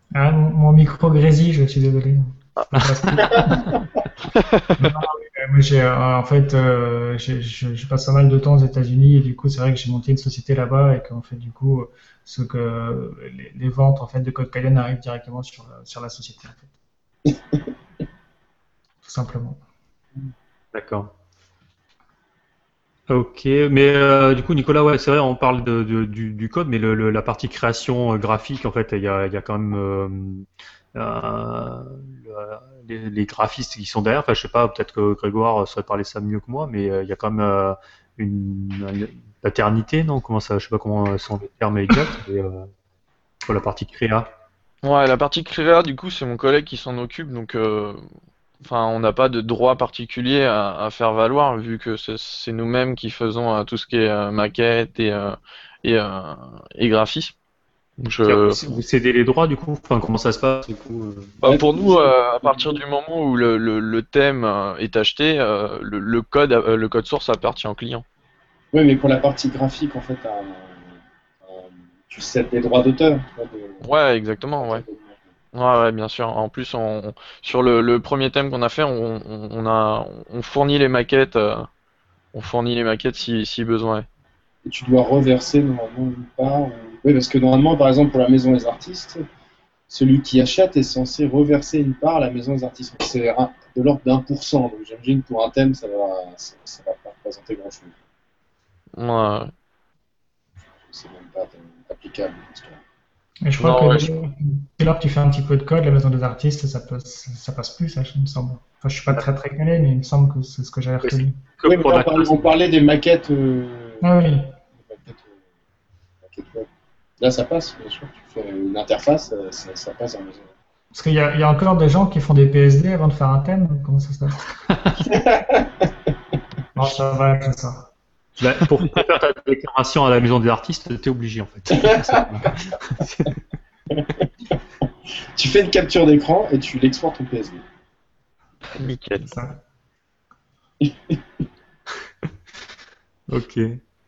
Ah, mon mon micro grésille, je suis désolé. Ah. Non, mais, euh, en fait, euh, je, je passe pas mal de temps aux États-Unis et du coup, c'est vrai que j'ai monté une société là-bas et qu'en fait, du coup, ce que les, les ventes en fait de code Cayenne arrivent directement sur la, sur la société, en fait. Tout simplement. D'accord. Ok, mais euh, du coup, Nicolas, ouais, c'est vrai, on parle du, code, mais la partie création euh, graphique, en fait, il y a, quand même euh, le- les, graphistes qui sont derrière. Enfin, je sais pas, peut-être que Grégoire saurait parler ça mieux que moi, mais il y a quand même une, paternité, non? Comment ça, je sais pas comment sont les termes exacts, mais, pour la partie créa. Ouais, la partie créa, du coup, c'est mon collègue qui s'en occupe, donc enfin, on n'a pas de droit particulier à, à faire valoir, vu que c'est nous-mêmes qui faisons euh, tout ce qui est euh, maquette et, euh, et, euh, et graphisme. Donc, je- Vous, cédez les droits, du coup? Enfin, comment ça se passe, du coup? Bah, pour nous, euh, à partir du moment où le, le, le thème est acheté, euh, le, le code, euh, le code source appartient au client. Oui, mais pour la partie graphique, en fait, tu cèdes des droits d'auteur. de- Ouais, exactement, ouais. Ouais, ouais, bien sûr. En plus, on, sur le, le premier thème qu'on a fait, on, on, on a, on fournit les maquettes, euh, on fournit les maquettes si, si besoin. Et tu dois reverser normalement une part. ou- Oui, parce que normalement, par exemple, pour la maison des artistes, celui qui achète est censé reverser une part à la maison des artistes. C'est de l'ordre d'un pour cent. Donc j'imagine que pour un thème, ça va, ça, ça va pas représenter grand-chose. Ouais. C'est même pas euh, applicable. Et je crois Non, que ouais, dès dès lors que tu fais un petit peu de code, la maison des artistes, ça passe, ça passe plus, ça, il me semble. Enfin, je suis pas très très calé, mais il me semble que c'est ce que j'avais retenu. que Oui, mais on, parlait, on parlait des maquettes. euh, Ah oui. des maquettes, euh. Là, ça passe, bien sûr. Tu fais une interface, euh, ça, ça passe dans la maison. Parce qu'il y, a il y a encore des gens qui font des PSD avant de faire un thème. Comment ça se passe? Non, ça va, c'est ça. Bah, pour faire ta déclaration à la maison des artistes, t'es obligé en fait. Tu fais une capture d'écran et tu l'exportes au PSD. Nickel. ok.